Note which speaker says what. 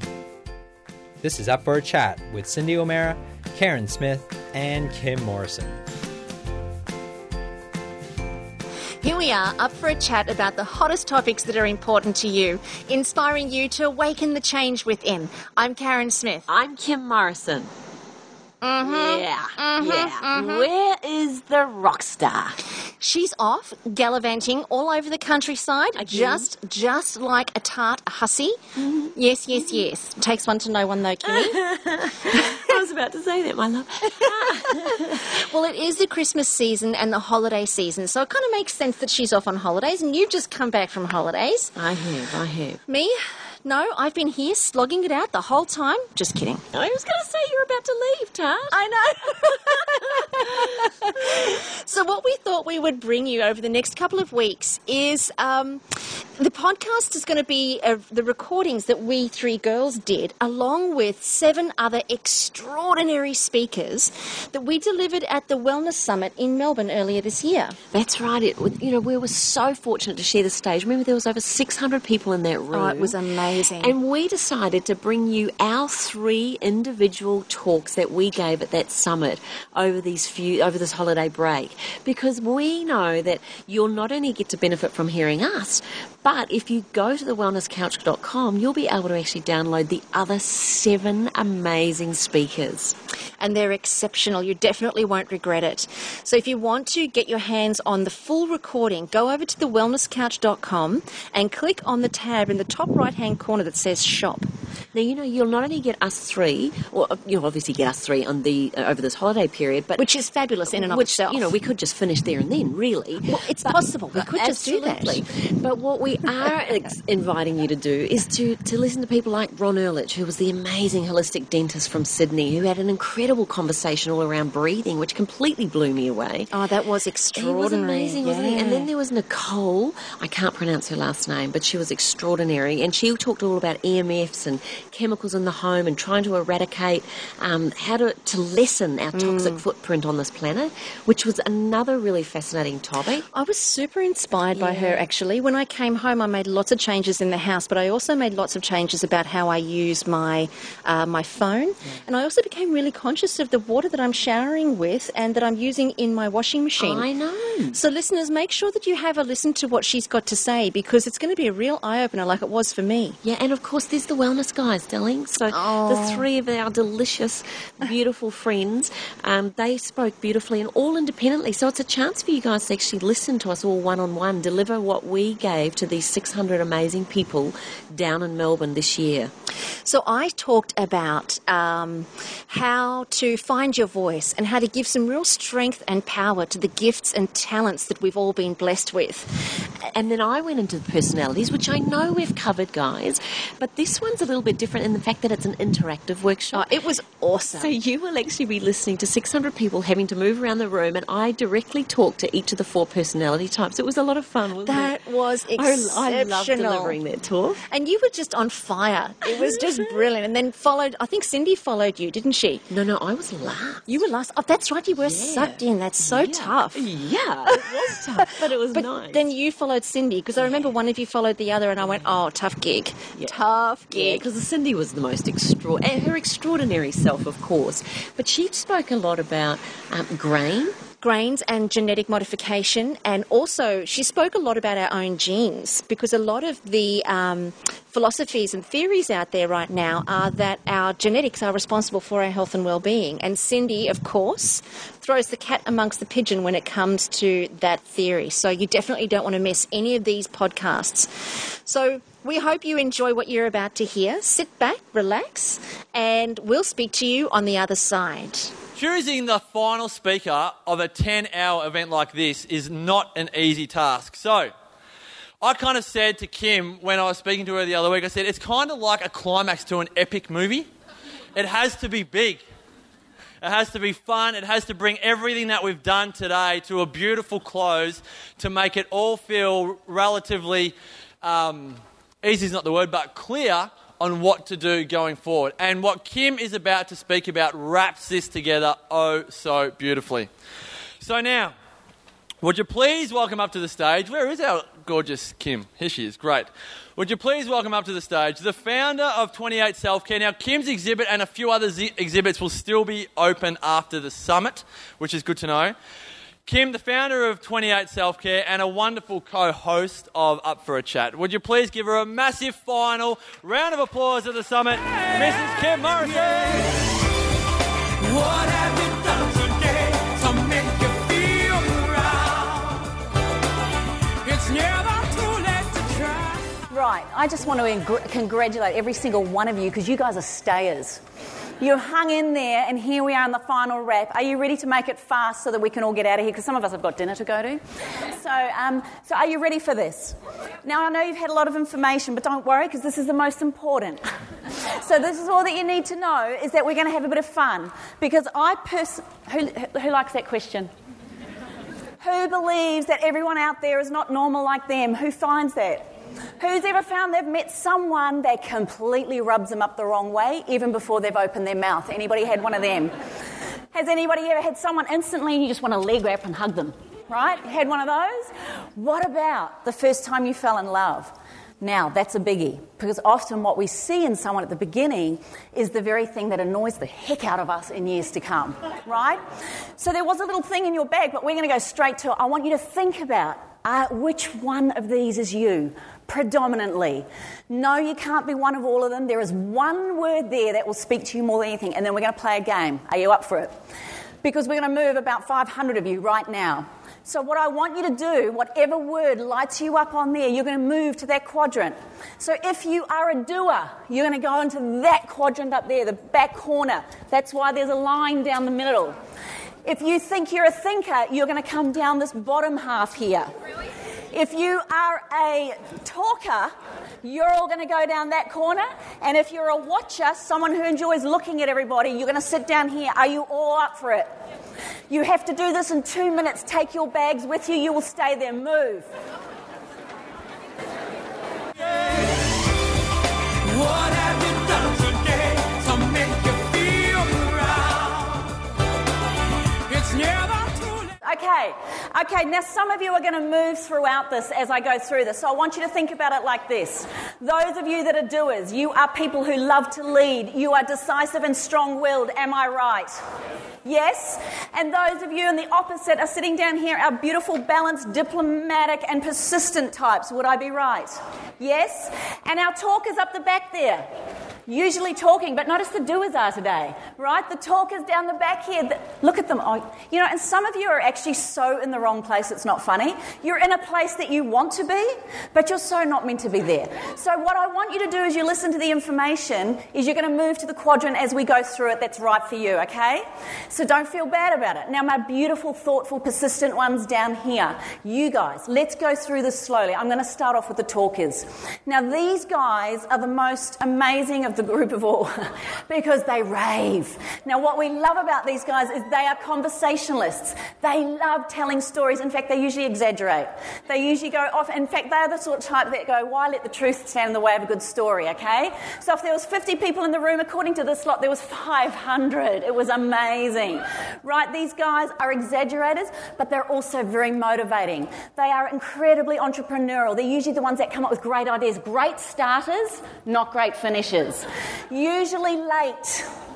Speaker 1: This is Up for a Chat with Cyndi O'Meara, Carren Smith, and Kim Morrison.
Speaker 2: Here we are, up for a chat about the hottest topics that are important to you, inspiring you to awaken the change within. I'm Carren Smith.
Speaker 3: I'm Kim Morrison.
Speaker 2: Mm-hmm.
Speaker 3: Yeah,
Speaker 2: Mhm,
Speaker 3: yeah.
Speaker 2: mhm.
Speaker 3: Where is the rock star?
Speaker 2: She's off gallivanting all over the countryside, mm-hmm. just just like a tart a hussy. Mm-hmm. Yes, yes, yes. Takes one to know one though, Kimmy.
Speaker 3: I was about to say that, my love.
Speaker 2: well, it is the Christmas season and the holiday season, so it kind of makes sense that she's off on holidays, and you've just come back from holidays.
Speaker 3: I have, I have.
Speaker 2: Me? No, I've been here slogging it out the whole time. Just kidding.
Speaker 3: I was going to say you're about to leave, Tart.
Speaker 2: I know. so, what we thought we would bring you over the next couple of weeks is um, the podcast is going to be uh, the recordings that we three girls did, along with seven other extraordinary speakers that we delivered at the Wellness Summit in Melbourne earlier this year.
Speaker 3: That's right. It, you know, we were so fortunate to share the stage. Remember, there was over 600 people in that room.
Speaker 2: Oh, it was amazing.
Speaker 3: And we decided to bring you our three individual talks that we gave at that summit over these few over this holiday break because we know that you'll not only get to benefit from hearing us, but if you go to thewellnesscouch.com, you'll be able to actually download the other seven amazing speakers.
Speaker 2: And they're exceptional. You definitely won't regret it. So if you want to get your hands on the full recording, go over to thewellnesscouch.com and click on the tab in the top right hand corner that says shop.
Speaker 3: Now you know you'll not only get us three, or you'll obviously get us three on the uh, over this holiday period, but
Speaker 2: Which is fabulous in and of
Speaker 3: which
Speaker 2: itself.
Speaker 3: you know we could just finish there and then, really.
Speaker 2: Well, it's possible. We could just do that.
Speaker 3: Absolutely. But what we are ex- inviting you to do is to, to listen to people like Ron Ehrlich, who was the amazing holistic dentist from Sydney, who had an incredible conversation all around breathing, which completely blew me away.
Speaker 2: Oh, that was
Speaker 3: He
Speaker 2: extraordinary.
Speaker 3: was amazing, wasn't he? And then there was Nicole. I can't pronounce her last name, but she was extraordinary. And she talked all about EMFs and chemicals in the home and trying to eradicate um, how to, to lessen our toxic
Speaker 2: Mm.
Speaker 3: footprint on this planet, which was another really fascinating topic.
Speaker 2: I was super inspired by her actually. When I came home, I made lots of changes in the house, but I also made lots of changes about how I use my uh, my phone, and I also became really conscious of the water that I'm showering with and that I'm using in my washing machine.
Speaker 3: I know.
Speaker 2: So, listeners, make sure that you have a listen to what she's got to say because it's going to be a real eye opener, like it was for me.
Speaker 3: Yeah, and of course, there's the wellness guys, darling. So
Speaker 2: Oh.
Speaker 3: the three of our delicious, beautiful friends, um, they spoke beautifully and all independently. So it's a chance for you guys to actually listen to us all one on one, deliver what we gave to these 600 amazing people down in Melbourne this year.
Speaker 2: So I talked about um, how to find your voice and how to give some real strength and power to the gifts and talents that we've all been blessed with.
Speaker 3: And then I went into the personalities, which I know we've covered, guys, but this one's a little bit different in the fact that it's an interactive workshop.
Speaker 2: Oh, it was awesome.
Speaker 3: So you will actually be listening to 600 people having to move around the room, and I directly talked to each of the four personality types. It was a lot of fun, wasn't
Speaker 2: that
Speaker 3: it?
Speaker 2: was
Speaker 3: I,
Speaker 2: exceptional.
Speaker 3: I love delivering that talk.
Speaker 2: And you were just on fire. It was just brilliant. And then followed, I think Cyndi followed you, didn't she?
Speaker 3: No, no, I was last.
Speaker 2: You were last. Oh, that's right. You were sucked in. That's so tough.
Speaker 3: Yeah, it was tough, but it was
Speaker 2: But
Speaker 3: nice.
Speaker 2: then you followed Cyndi because I remember one of you followed the other, and I went, "Oh, tough gig, tough gig."
Speaker 3: because Cyndi was the most extraordinary, her extraordinary self, of course. But she spoke a lot about um, grain.
Speaker 2: Grains and genetic modification, and also she spoke a lot about our own genes because a lot of the um, philosophies and theories out there right now are that our genetics are responsible for our health and well-being. And Cyndi, of course, throws the cat amongst the pigeon when it comes to that theory. So you definitely don't want to miss any of these podcasts. So. We hope you enjoy what you're about to hear. Sit back, relax, and we'll speak to you on the other side.
Speaker 4: Choosing the final speaker of a 10 hour event like this is not an easy task. So, I kind of said to Kim when I was speaking to her the other week, I said, it's kind of like a climax to an epic movie. It has to be big, it has to be fun, it has to bring everything that we've done today to a beautiful close to make it all feel relatively um, easy is not the word, but clear on what to do going forward. And what Kim is about to speak about wraps this together oh so beautifully. So now, Would you please welcome up to the stage? Where is our gorgeous Kim? Here she is. Great. Would you please welcome up to the stage the founder of 28 Self Care? Now, Kim's exhibit and a few other z- exhibits will still be open after the summit, which is good to know. Kim, the founder of 28 Self Care and a wonderful co host of Up for a Chat. Would you please give her a massive final round of applause at the summit, Mrs. Kim Morrison?
Speaker 5: What have you done today to make you feel proud? It's never too late to try.
Speaker 6: Right, I just want to ingr- congratulate every single one of you because you guys are stayers. You hung in there, and here we are in the final wrap. Are you ready to make it fast so that we can all get out of here? Because some of us have got dinner to go to. So, um, so are you ready for this? Now, I know you've had a lot of information, but don't worry because this is the most important. so, this is all that you need to know is that we're going to have a bit of fun. Because I pers- who, who likes that question? Who believes that everyone out there is not normal like them? Who finds that? Who's ever found they've met someone that completely rubs them up the wrong way even before they've opened their mouth? Anybody had one of them? Has anybody ever had someone instantly and you just want to leg wrap and hug them? Right? Had one of those? What about the first time you fell in love? Now, that's a biggie because often what we see in someone at the beginning is the very thing that annoys the heck out of us in years to come, right? So there was a little thing in your bag, but we're going to go straight to it. I want you to think about uh, which one of these is you predominantly. No, you can't be one of all of them. There is one word there that will speak to you more than anything, and then we're going to play a game. Are you up for it? Because we're going to move about 500 of you right now. So, what I want you to do, whatever word lights you up on there, you're going to move to that quadrant. So, if you are a doer, you're going to go into that quadrant up there, the back corner. That's why there's a line down the middle. If you think you're a thinker, you're going to come down this bottom half here. If you are a talker, you're all going to go down that corner. And if you're a watcher, someone who enjoys looking at everybody, you're going to sit down here. Are you all up for it? You have to do this in two minutes. Take your bags with you. You will stay there. Move.
Speaker 5: What
Speaker 6: Okay, okay, now some of you are going to move throughout this as I go through this. So I want you to think about it like this. Those of you that are doers, you are people who love to lead. You are decisive and strong willed. Am I right? Yes? And those of you in the opposite are sitting down here, our beautiful, balanced, diplomatic, and persistent types. Would I be right? Yes? And our talkers up the back there. Usually talking, but notice the doers are today, right? The talkers down the back here. the- look at them. Oh, you know, and some of you are actually so in the wrong place it's not funny. You're in a place that you want to be, but you're so not meant to be there. So, what I want you to do as you listen to the information is you're going to move to the quadrant as we go through it that's right for you, okay? So, don't feel bad about it. Now, my beautiful, thoughtful, persistent ones down here, you guys, let's go through this slowly. I'm going to start off with the talkers. Now, these guys are the most amazing of the group of all because they rave. Now, what we love about these guys is they are conversationalists. They love telling stories. In fact, they usually exaggerate. They usually go off. In fact, they're the sort of type that go, why let the truth stand in the way of a good story, okay? So if there was 50 people in the room, according to this lot, there was 500. It was amazing. Right? These guys are exaggerators, but they're also very motivating. They are incredibly entrepreneurial. They're usually the ones that come up with great ideas. Great starters, not great finishers. Usually late